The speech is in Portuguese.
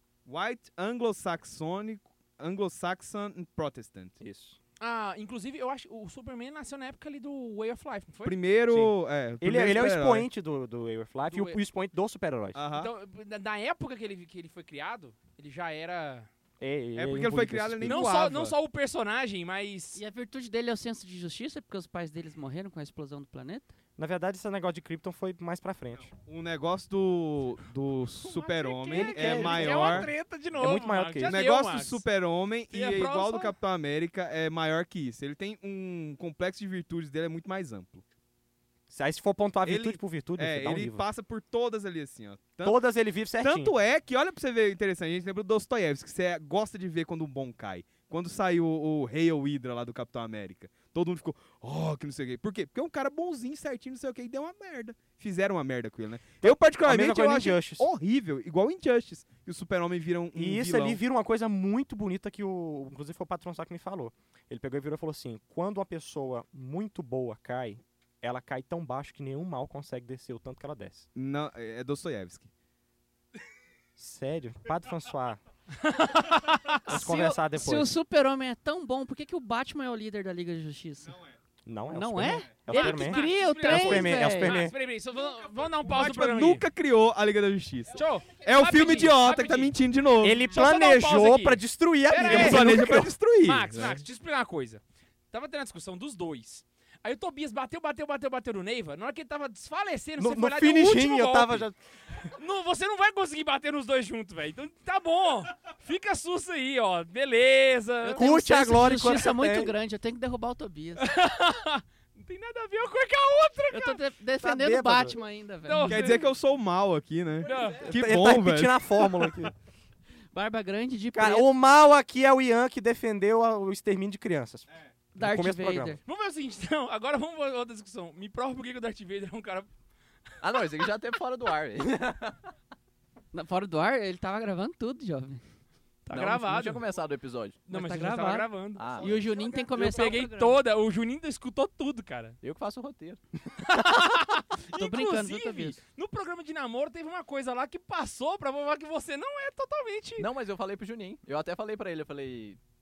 White Anglo-Saxônico, Anglo-Saxon and Protestant. Isso. Ah, inclusive, eu acho o Superman nasceu na época ali do Way of Life, não foi? Primeiro, é, o Ele, primeiro ele é o super-herói. expoente do, do Way of Life e Do o, o expoente dos Ah. super-heróis. Aham. Então, na- na época que ele, que ele foi criado, ele já era. É, É porque ele foi criado, ele nem nem- Não voava. só, não só o personagem, mas. E a virtude dele é o senso de justiça, porque os pais deles morreram com a explosão do planeta? Na verdade, esse negócio de Krypton foi mais pra frente. Hum. O Um negócio do, do super-homem é É uma maior. treta de novo. muito maior Max, que já O isso. deu, negócio do Max. super-homem Você e é é igual prova do só- Capitão América é maior que isso. Ele tem um complexo de virtudes dele é muito mais amplo. Se- Aí se for pontuar Ele- virtude por virtude, meu É, filho, dá um ele livro. passa por todas ali assim, ó. Tanto, Todas ele vive certinho. tanto é que, olha pra você ver interessante, a gente lembra do Dostoiévski, que você gosta de ver quando um bom cai. Quando saiu o o Hail Hydra lá do Capitão América, todo mundo ficou, oh, que não sei o quê. Por quê? Porque é um cara bonzinho, certinho, não sei o quê, e deu uma merda. Fizeram uma merda com ele, né? Eu, Então, a mesma particularmente, eu coisa acho em Justice. horrível, igual Injustice. E o Super-Homem vira um, um E isso é vilão. ali vira uma coisa muito bonita que o. Inclusive foi o patrão só que me falou. Ele pegou e virou e falou assim: quando uma pessoa muito boa cai, ela cai tão baixo que nenhum mal consegue descer o tanto que ela desce. Não, é é Dostoiévski. Sério? Padre François. Vamos Ah, Se conversar o- depois. Se o Super-Homem é tão bom, por que, que o Batman é o líder da Liga de Justiça? Não é? o Não Superman. é? É o Ele Superman. que cria o Explica- trem, Superman, é o Superman. velho. Max, peraí, peraí, só vamos, vamos dar um pause no Batman programa. nunca criou a Liga da Justiça. aqui. Tchau. É o Rapidinho, filme idiota que tá rapidinho. mentindo de novo. Ele Deixa eu só dar um pause planejou aqui. pra destruir a Pera Bíblia. aí. Ele mas ele planeja nunca pra criou. destruir. Max, né? Max, deixa eu explicar uma coisa. Tava tendo a discussão dos dois. Aí o Tobias bateu, bateu, bateu, bateu no Neiva. Na hora que ele tava desfalecendo, No, você foi no lá e deu o último finishing eu golpe. tava já. Não, você não vai conseguir bater nos dois juntos, velho. Então tá bom. Fica susto aí, ó. Beleza. Eu tenho um Curte a senso de glória enquanto você justiça Tá muito tem. grande, eu tenho que derrubar o Tobias. Não tem nada a ver uma coisa com a outra. Eu tô de- defendendo o bêbado. Batman ainda, Não. velho. Quer dizer que eu sou o mal aqui, né? Não. Que ele bom, tá velho. repetindo a fórmula aqui. Barba grande de Cara, preto, o mal aqui é o Ian que defendeu a- o extermínio de crianças. É, Darth começo do Vader. programa. Vamos ver o seguinte, então. Agora vamos pra outra discussão. Me prova por que que o Darth Vader é um cara... Ah, não, isso aqui já teve fora do ar. velho. Na- Fora do ar, ele tava gravando tudo, jovem. Tá Não, Não gravado. tinha começado o episódio. Não, mas mas, tá eu já tava gravado. gravando. Ah, E o Juninho tem que começar eu peguei o programa. toda. O Juninho escutou tudo, cara. eu que faço o roteiro. Tô brincando, viu, Inclusive, Tobias? no programa de namoro teve uma coisa lá que passou pra provar que você não é totalmente... Não, mas eu falei pro Juninho. Eu até falei pra ele, eu falei...